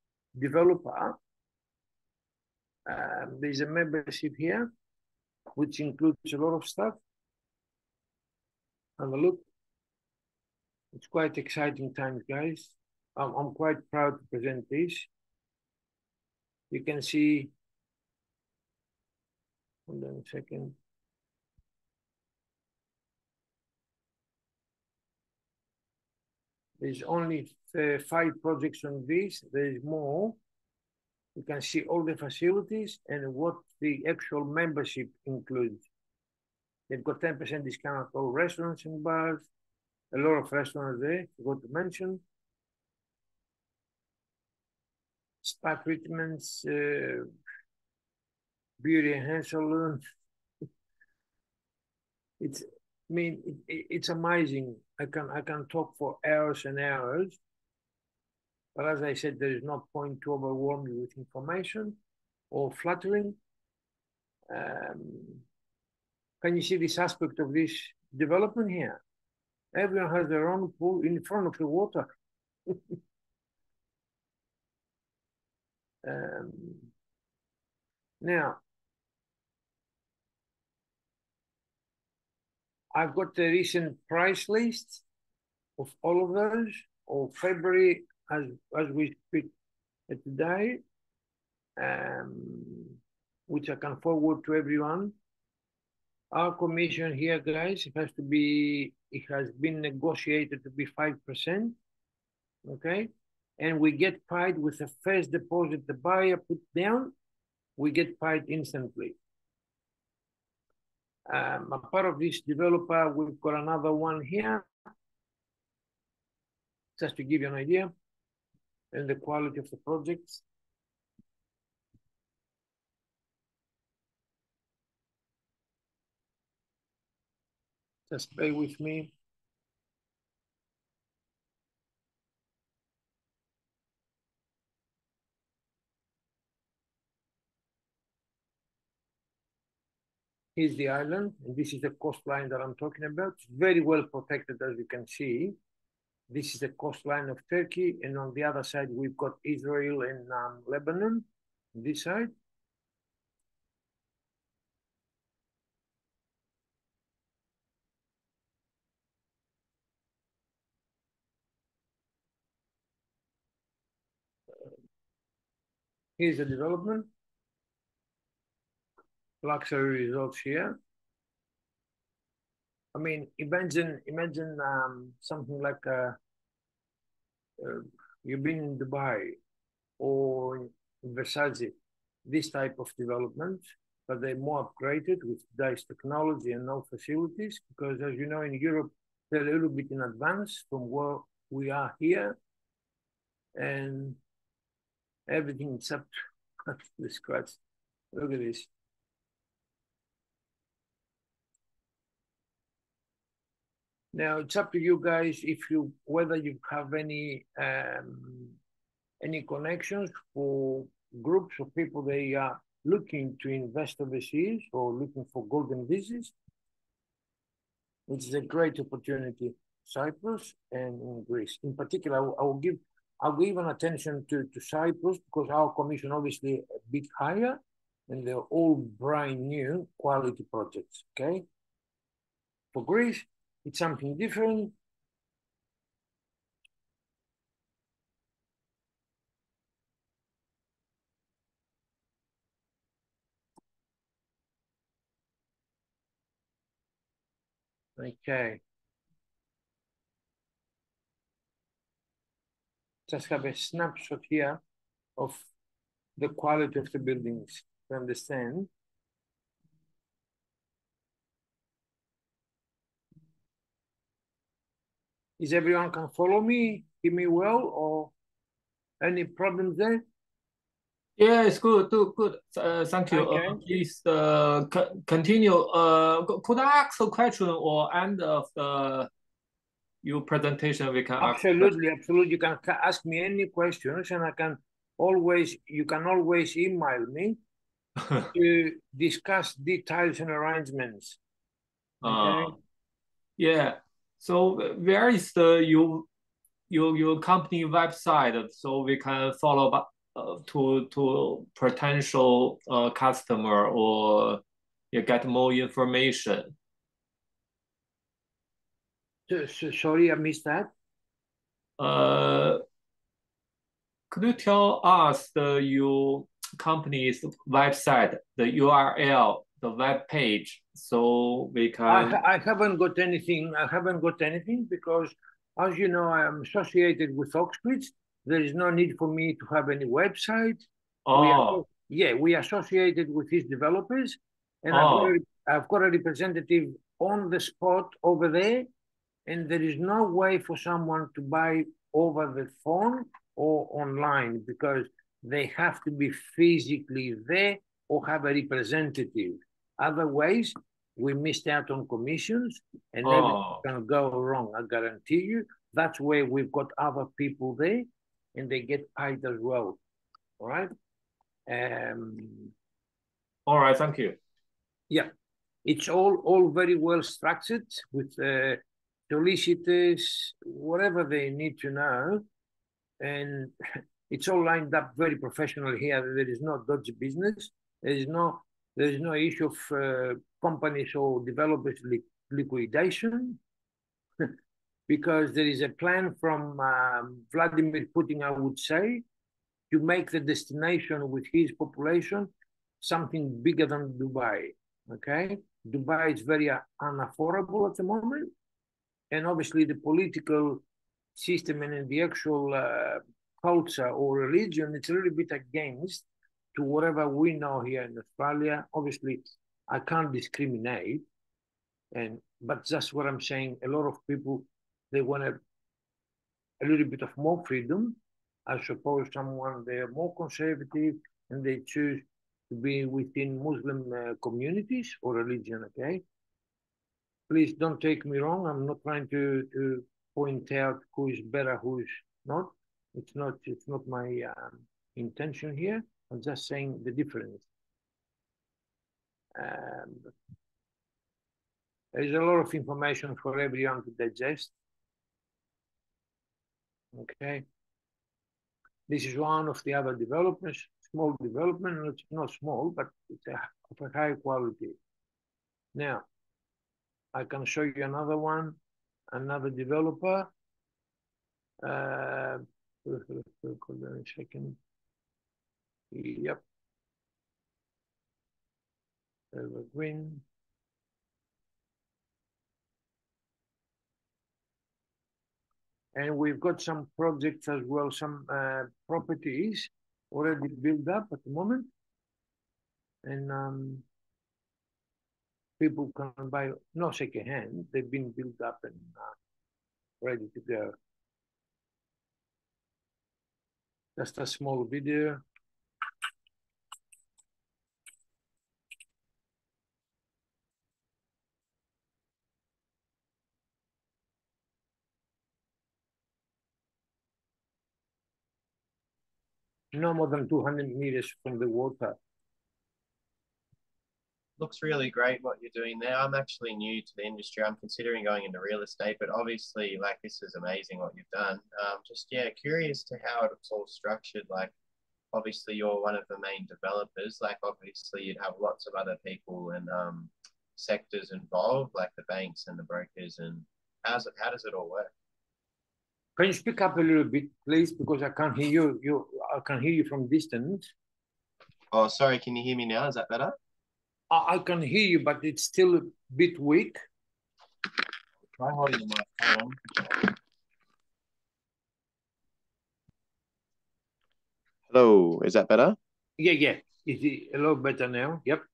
developer, um, there's a membership here, which includes a lot of stuff. Have a look. It's quite exciting times, guys. I'm, I'm quite proud to present this. You can see, hold on a second. There's only uh, five projects on this. There is more. You can see all the facilities and what the actual membership includes. They've got 10% discount at all restaurants and bars. A lot of restaurants there, forgot to mention. Spa treatments, uh, beauty and salon. it's, I mean, it, it's amazing. I can I can talk for hours and hours, but as I said, there is no point to overwhelm you with information or flattering. Um, can you see this aspect of this development here? Everyone has their own pool in front of the water. um, now, I've got the recent price list of all of those of February as as we speak today, um, which I can forward to everyone. Our commission here, guys, it has to be, it has been negotiated to be 5%, okay? And we get paid with the first deposit the buyer put down, we get paid instantly. Um, a part of this developer, we've got another one here, just to give you an idea, and the quality of the projects. Just bear with me. Here's the island, and this is the coastline that I'm talking about. It's very well protected, as you can see. This is the coastline of Turkey, and on the other side, we've got Israel and um, Lebanon, this side. Here's the development. Luxury results here. I mean, imagine imagine um, something like uh, uh, you've been in Dubai or in Versace, this type of development, but they're more upgraded with today's technology and no facilities. Because as you know, in Europe, they're a little bit in advance from where we are here, and everything except the scratch. Look at this. Now it's up to you guys if you whether you have any um, any connections for groups of people they are looking to invest overseas or looking for golden visas. It's a great opportunity, Cyprus and in Greece. In particular, I will give I'll give an attention to, to Cyprus because our commission obviously a bit higher and they're all brand new quality projects, okay? For Greece, it's something different. Okay. Just have a snapshot here of the quality of the buildings to understand. Is everyone can follow me, hear me well, or any problems there? Yeah, it's good, too, good. Uh, thank you. Okay. Uh, please uh, co- continue. Uh, could I ask a question or end of the your presentation? We can ask- Absolutely, absolutely. You can ask me any questions, and I can always you can always email me to discuss details and arrangements. Uh, Okay. yeah. So where is the your your your company website so we can follow up uh, to to potential uh, customer or you get more information? So, so, sorry, I missed that. Uh, could you tell us the your company's website, the URL, the web page, so we can ha- I haven't got anything. I haven't got anything because as you know, I am associated with Oxbridge. There is no need for me to have any website. Oh. Yeah, we are, oh. yeah, we associated with these developers, and Oh. I've, got a, I've got a representative on the spot over there, and there is no way for someone to buy over the phone or online because they have to be physically there or have a representative. Otherwise, we missed out on commissions and Oh. everything can go wrong. I guarantee you. That's where we've got other people there and they get paid as well. All right. Um, All right, thank you. yeah, it's all all very well structured with uh, solicitors, whatever they need to know, and it's all lined up very professional here. There is no dodgy business. There is no there is no issue of uh, companies or developers li- liquidation because there is a plan from um, Vladimir Putin, I would say, to make the destination with his population something bigger than Dubai. Okay, Dubai is very uh, unaffordable at the moment, and obviously the political system and the actual uh, culture or religion it's a little bit against to whatever we know here in Australia. Obviously, I can't discriminate, and but that's what I'm saying. A lot of people they want a, a little bit of more freedom. I suppose someone they're more conservative and they choose to be within Muslim uh, communities or religion. Okay, please don't take me wrong. I'm not trying to to point out who is better, who is not. It's not. It's not my um, intention here. I'm just saying the difference. Um, there is a lot of information for everyone to digest. Okay. This is one of the other developments, small development, not, not small, but it's a, of a high quality. Now, I can show you another one, another developer. Uh, hold on a second. Yep. Evergreen. And we've got some projects as well, some uh, properties already built up at the moment. And um, people can buy, no second hand, they've been built up and uh, ready to go. Just a small video. No more than 200 meters from the water. looks really great what you're doing there. I'm actually new to the industry. I'm considering going into real estate, but obviously, like this is amazing what you've done. Um, just yeah, curious to how it's all structured. Like, obviously, you're one of the main developers. Like, obviously, you'd have lots of other people and um, sectors involved, like the banks and the brokers. And how's it? How does it all work? Can you speak up a little bit, please? Because I can't hear you. You, I can hear you from distance. Oh, sorry. Can you hear me now? Is that better? I, I can hear you, but it's still a bit weak. Try holding the mic. Hold. Hello, is that better? Yeah, yeah. Is it a lot better now? Yep.